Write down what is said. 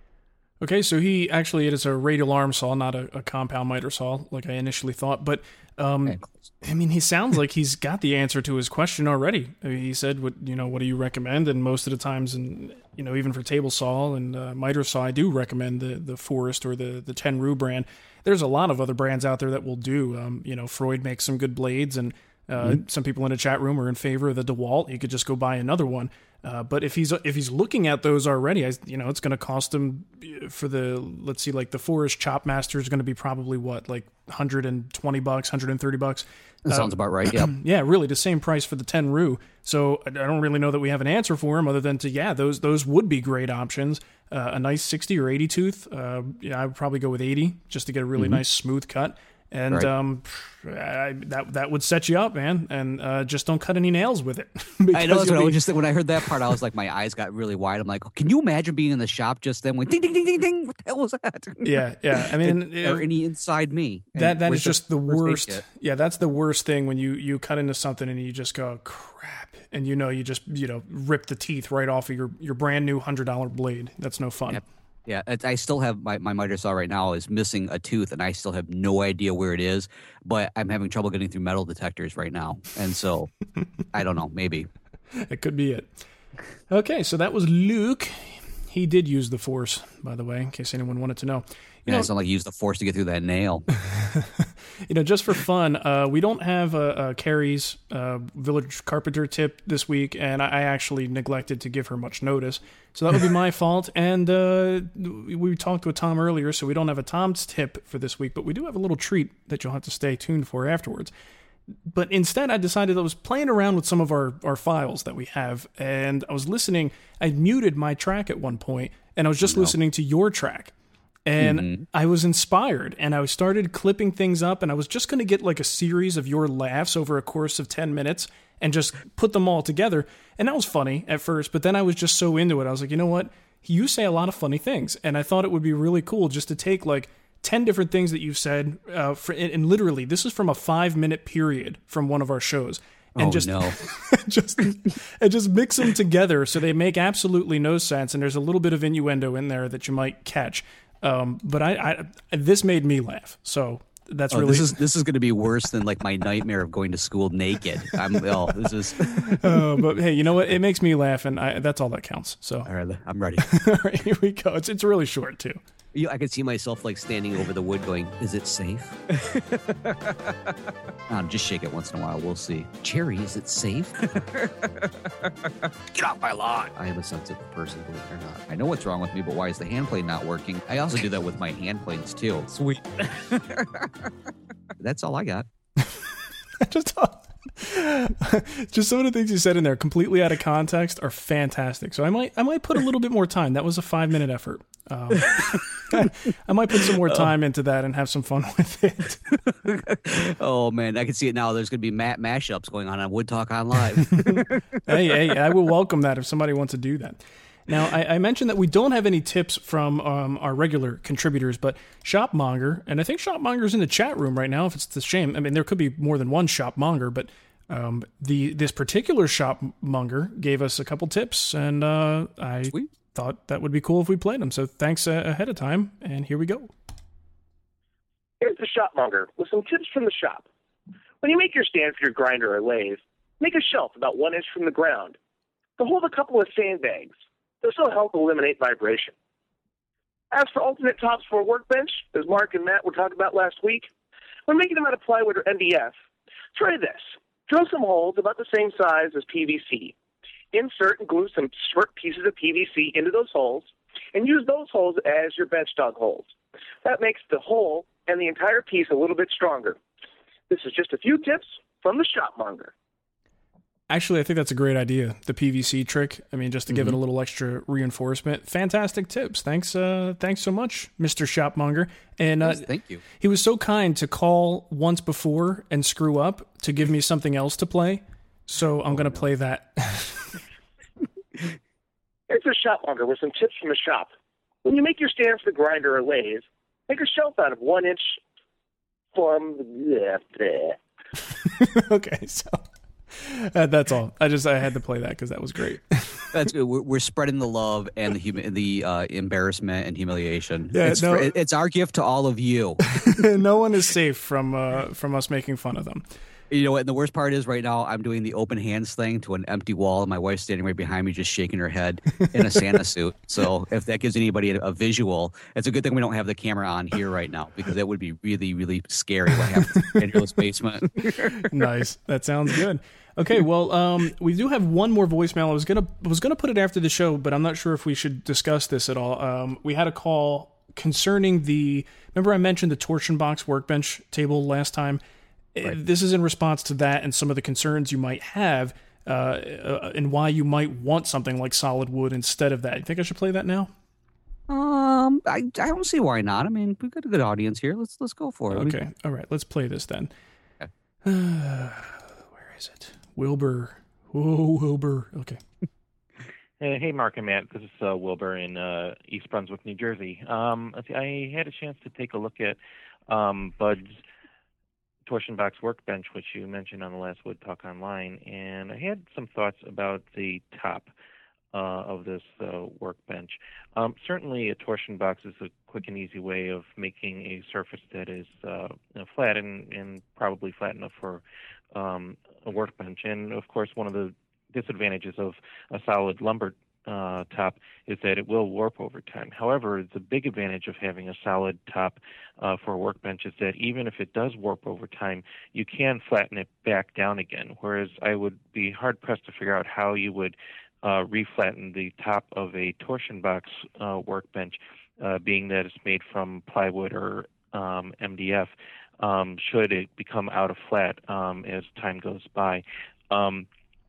Okay, so he actually it is a radial arm saw, not a, a compound miter saw, like I initially thought. But um, I mean, he sounds like he's got the answer to his question already. I mean, he said, "What you know? What do you recommend?" And most of the times, and you know, even for table saw and uh, miter saw, I do recommend the the Forrest or the the Tenryu brand. There's a lot of other brands out there that will do. Um, you know, Freud makes some good blades, and uh, mm-hmm. some people in the chat room are in favor of the DeWalt. You could just go buy another one. Uh, but if he's if he's looking at those already, I, you know, it's going to cost him uh, for the let's see, like the Forrest Chopmaster is going to be probably what like 120 bucks, 130 bucks. That sounds uh, about right. Yeah. yeah, really the same price for the Ten Tenryu. So I don't really know that we have an answer for him other than to yeah, those those would be great options. Uh, a nice 60 or 80 tooth. Uh, yeah, I would probably go with 80 just to get a really mm-hmm. nice smooth cut and right. um, I, that that would set you up, man. And uh, just don't cut any nails with it. I know. Be... I was just when I heard that part, I was like, my eyes got really wide. I'm like, can you imagine being in the shop just then? When ding ding ding ding ding, what the hell was that? Yeah, yeah. I mean, or any inside me. That that is just the worst. Yeah, that's the worst thing when you you cut into something and you just go crap, and you know you just you know rip the teeth right off of your your brand new hundred dollar blade. That's no fun. Yep. Yeah, I still have my, my miter saw right now is missing a tooth, and I still have no idea where it is. But I'm having trouble getting through metal detectors right now, and so I don't know. Maybe it could be it. Okay, so that was Luke. He did use the force, by the way, in case anyone wanted to know. You know, it's not like use the force to get through that nail. you know, just for fun, uh, we don't have a, a Carrie's uh, village carpenter tip this week, and I actually neglected to give her much notice, so that would be my fault. And uh, we talked with Tom earlier, so we don't have a Tom's tip for this week, but we do have a little treat that you'll have to stay tuned for afterwards. But instead, I decided I was playing around with some of our, our files that we have, and I was listening. I muted my track at one point, and I was just no. listening to your track and mm-hmm. I was inspired and I started clipping things up and I was just going to get like a series of your laughs over a course of 10 minutes and just put them all together. And that was funny at first, but then I was just so into it. I was like, you know what? You say a lot of funny things. And I thought it would be really cool just to take like 10 different things that you've said. Uh, for, and literally, this is from a five minute period from one of our shows. And oh, just, no. just and just mix them together so they make absolutely no sense. And there's a little bit of innuendo in there that you might catch. Um, but I, I, this made me laugh. So that's oh, really this is this is going to be worse than like my nightmare of going to school naked. I'm oh, this is. uh, but hey, you know what? It makes me laugh, and I, that's all that counts. So all right, I'm ready. all right, here we go. It's it's really short too. You, I could see myself like standing over the wood, going, "Is it safe?" um, just shake it once in a while. We'll see. Cherry, is it safe? Get off my lawn! I am a sensitive person, believe it or not. I know what's wrong with me, but why is the hand plane not working? I also do that with my hand planes too. Sweet. That's all I got. just just some of the things you said in there completely out of context are fantastic so i might i might put a little bit more time that was a five minute effort um, I might put some more time into that and have some fun with it. oh man, I can see it now. There's going to be Matt mashups going on on Wood Talk Online. hey, hey, I will welcome that if somebody wants to do that. Now, I, I, mentioned that we don't have any tips from um, our regular contributors, but Shopmonger, and I think Shopmonger's in the chat room right now. If it's the shame, I mean, there could be more than one Shopmonger, but um, the this particular Shopmonger gave us a couple tips, and uh, I Sweet thought that would be cool if we played them. So thanks uh, ahead of time, and here we go. Here's the shopmonger with some tips from the shop. When you make your stand for your grinder or lathe, make a shelf about one inch from the ground to hold a couple of sandbags. This will help eliminate vibration. As for alternate tops for a workbench, as Marc and Matt were talking about last week, when making them out of plywood or MDF, try this. Drill some holes about the same size as PVC insert and glue some short pieces of PVC into those holes and use those holes as your bench dog holes. That makes the hole and the entire piece a little bit stronger. This is just a few tips from the shopmonger. Actually, I think that's a great idea. The PVC trick. I mean, just to give it a Mhm. little extra reinforcement. Fantastic tips. Thanks, uh, thanks so much, Mister Shopmonger. And uh, Yes, thank you. He was so kind to call once before and screw up to give me something else to play. So I'm gonna play that. it's a shopmonger with some tips from the shop. When you make your stand for the grinder or lathe, make a shelf out of one inch from yeah, bleh. okay, so uh, that's all. I just I had to play that because that was great. That's good. We're, we're spreading the love and the humi- the uh, embarrassment and humiliation. Yeah, it's, no- fr- it's our gift to all of you. no one is safe from uh, from us making fun of them. You know what? And the worst part is right now I'm doing the open hands thing to an empty wall, and my wife's standing right behind me, just shaking her head in a Santa suit. So if that gives anybody a, a visual, it's a good thing we don't have the camera on here right now because that would be really, really scary what happens in Angela's basement. nice. That sounds good. Okay, well, um, we do have one more voicemail. I was gonna was gonna put it after the show, but I'm not sure if we should discuss this at all. Um, we had a call concerning the. Remember, I mentioned the torsion box workbench table last time. Uh, This is in response to that and some of the concerns you might have, uh, uh, and why you might want something like solid wood instead of that. You think I should play that now? Um, I, I don't see why not. I mean, we've got a good audience here. Let's let's go for it. Okay. All right. Let's play this then. It? Wilbur. Whoa, Wilbur. Okay. Hey, Marc and Matt. This is uh, Wilbur in uh, East Brunswick, New Jersey. Um, I had a chance to take a look at um, Bud's torsion box workbench, which you mentioned on the last Wood Talk Online, and I had some thoughts about the top uh, of this uh, workbench. Um, certainly, a torsion box is a quick and easy way of making a surface that is uh, flat and, and probably flat enough for um, a workbench. And of course, one of the disadvantages of a solid lumber uh, top is that it will warp over time. However, the big advantage of having a solid top uh, for a workbench is that even if it does warp over time, you can flatten it back down again. Whereas I would be hard pressed to figure out how you would uh, reflatten the top of a torsion box uh, workbench, uh, being that it's made from plywood or um, MDF. Um, should it become out of flat um, as time goes by, um,